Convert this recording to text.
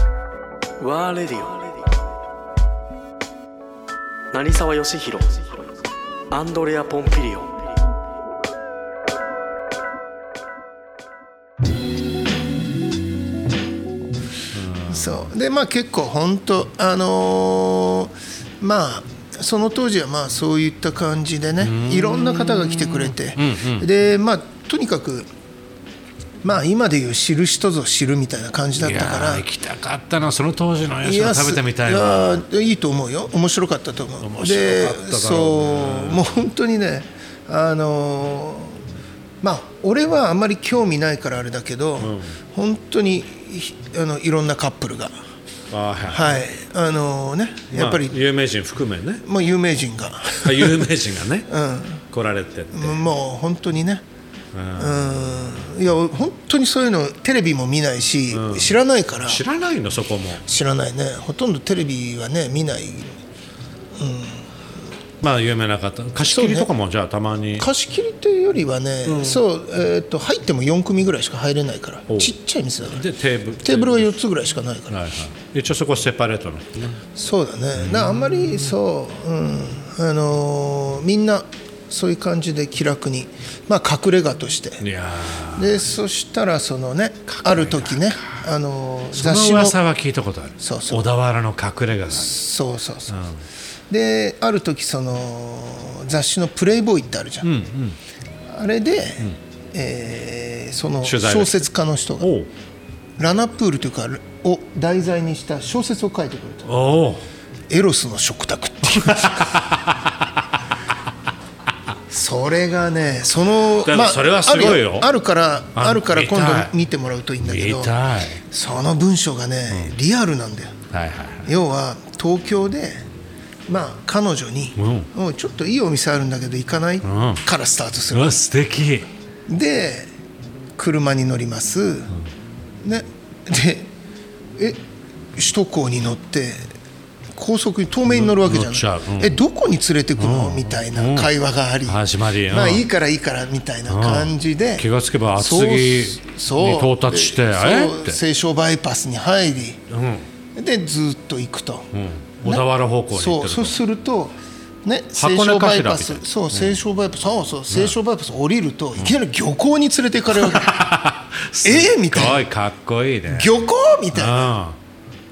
ワーレディオ成沢義弘アンドレア・ポンピリオそうでまあ結構本当あのーまあその当時はまあそういった感じでねいろんな方が来てくれて、でまあとにかくまあ今でいう知る人ぞ知るみたいな感じだっいたやからー行きたかったなその当時のい吉や野食べてみたいわやーいいと思うよ面白かったと思う面白かっただろうねでそうもう本当にねあのーまあ俺はあまり興味ないからあれだけど、本当にひあのいろんなカップルがあーはいはいあのーねやっぱり、まあ有名人含めねまあ、有名人が、あ有名人が ね来られてってもう本当にねうんいや本当にそういうのテレビも見ないし、知らないから知らないのそこも知らないねほとんどテレビはね見ないまあ有名な方貸し切りとかもじゃあたまに貸し切りというよりはね、そう、えー、と入っても4組ぐらいしか入れないからおうちっちゃい店だからでテーブルテーブルは4つぐらいしかないから、はいはい一応そこセパレートのねそうだねなあんまりそう、うんあのーみんなそういう感じで気楽に、まあ、隠れ家としていやーでそしたらそのねある時ね、あのー雑そ誌のの噂は聞いたことあるそうそう小田原の隠れ家がそうそうそう、である時その雑誌の「プレイボーイ」ってあるじゃん、あれで、えーその取材を小説家の人がおうラナプールというかを題材にした小説を書いてくれたおう「エロスの食卓」っていう それがねそのでもそれはすごいよあるあるからああるから見たい今度見てもらうといいんだけ見どたいその文章がね、リアルなんだよはいはい要は東京でまあ彼女に、おいちょっといいお店あるんだけど行かない、んからスタートすうるわ素敵で車に乗ります、ねでえ首都高に乗って高速に東名に乗るわけじゃ乗なっい、ちゃううんえどこに連れてくの、みたいな会話があり、始まりうんまあいいからいいからみたいな感じで、気がつけば厚木そうに到達してそうえって西湘バイパスに入りうんでずっと行くと、小田原方向に行っそうてるそうとするとね箱根西湘バイパ頭みスたいなそう西湘バイパス、そうそう西湘バイパス降りると、いきなり漁港に連れて行かれ るわけえーみすたごいいかっこいいねな漁港みたいなあ